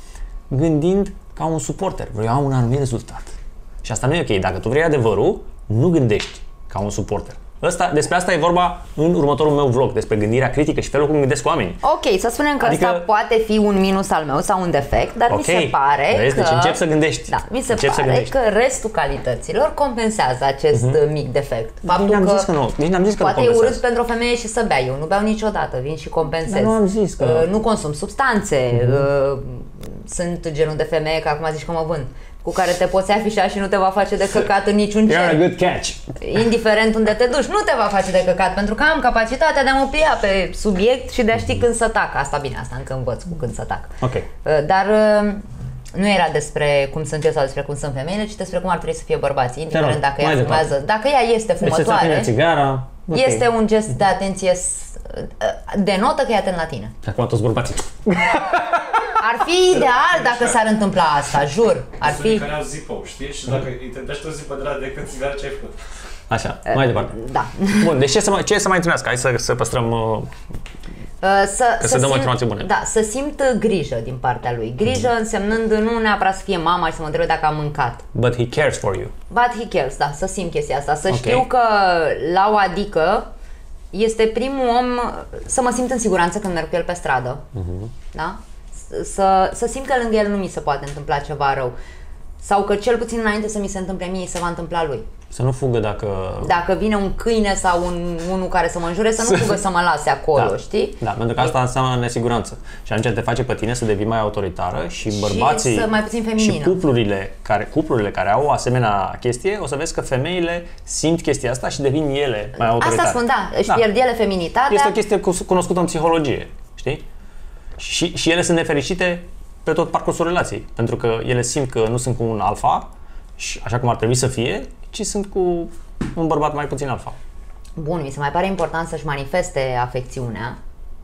gândind ca un suporter. Vreau un anumit rezultat. Și asta nu e ok. Dacă tu vrei adevărul, nu gândești ca un suporter. Asta, despre asta e vorba în următorul meu vlog, despre gândirea critică și felul cum gândesc oamenii. Ok, să spunem că Adică- asta poate fi un minus al meu sau un defect, dar mi Ok, se pare vezi, că... deci încep să gândești. Da, mi se Încep să pare gândești. că restul calităților compensează acest uh mic defect. Nici n-am zis că nu, nici n-am zis că nu poate e urât compensează. pentru o femeie și să bea. Eu nu beau niciodată, vin și compensez. Dar nu am zis că- Mhm. Uh, nu consum substanțe. Uh, sunt genul de femeie, că acum zici că mă vând, cu care te poți afișa și nu te va face de căcat în niciun You're a cer. good catch. Indiferent unde te duci, nu te va face de căcat, pentru că am capacitatea de a mă plia pe subiect și de a ști când să tac. Asta bine, asta încă învăț cu când să tac. Ok. Uh, Dar uh, nu era despre cum sunt eu sau despre cum sunt femeile, ci despre cum ar trebui să fie bărbații, indiferent rog, dacă mai ea departe. fumează. Dacă ea este Deci să-ți aprinde fumătoare, țigara. ok. este un gest de atenție, s- uh, denotă că e atent la tine. Acum toți bărbații. Ar fi ideal dacă s-ar întâmpla asta, jur. Ar Sunt unii fi... care au zipou, știi? Și dacă îi tentești o zipă de la de când țigara ce ai făcut. Așa, mai departe. Da. Bun, deci ce să mai, ce să mai întâlnească? Hai să, să păstrăm... Uh, Uh, Să, Că să dăm informații bune. Da, să simt grijă din partea lui. Grijă însemnând nu neapărat să fie mama și să mă întrebe dacă am mâncat. but he cares for you. But he cares, da, să simt chestia asta. Să Ok. știu că la o adică este primul om să mă simt în siguranță când merg cu el pe stradă. Mhm. Da? S- Să, să simt că lângă el nu mi se poate întâmpla ceva rău. Sau că cel puțin înainte să mi se întâmple mie, se va întâmpla lui. Să nu fugă dacă... Dacă vine un câine sau un, unul care să mă înjure, să nu fugă să mă lase acolo, da. știi? Da, pentru că asta înseamnă nesiguranță. Și atunci te face pe tine să devii mai autoritară și bărbații să mai puțin și feminină. cuplurile care, cuplurile care au o asemenea chestie, o să vezi că femeile simt chestia asta și devin ele mai autoritare. Asta spun, da, își pierd ele feminitatea. Este o chestie cus- cunoscută în psihologie, știi? Și, și ele sunt nefericite pe tot parcursul relației, pentru că ele simt că nu sunt cu un alfa, și așa cum ar trebui să fie, ci sunt cu un bărbat mai puțin alfa. Bun, mi se mai pare important să-și manifeste afecțiunea.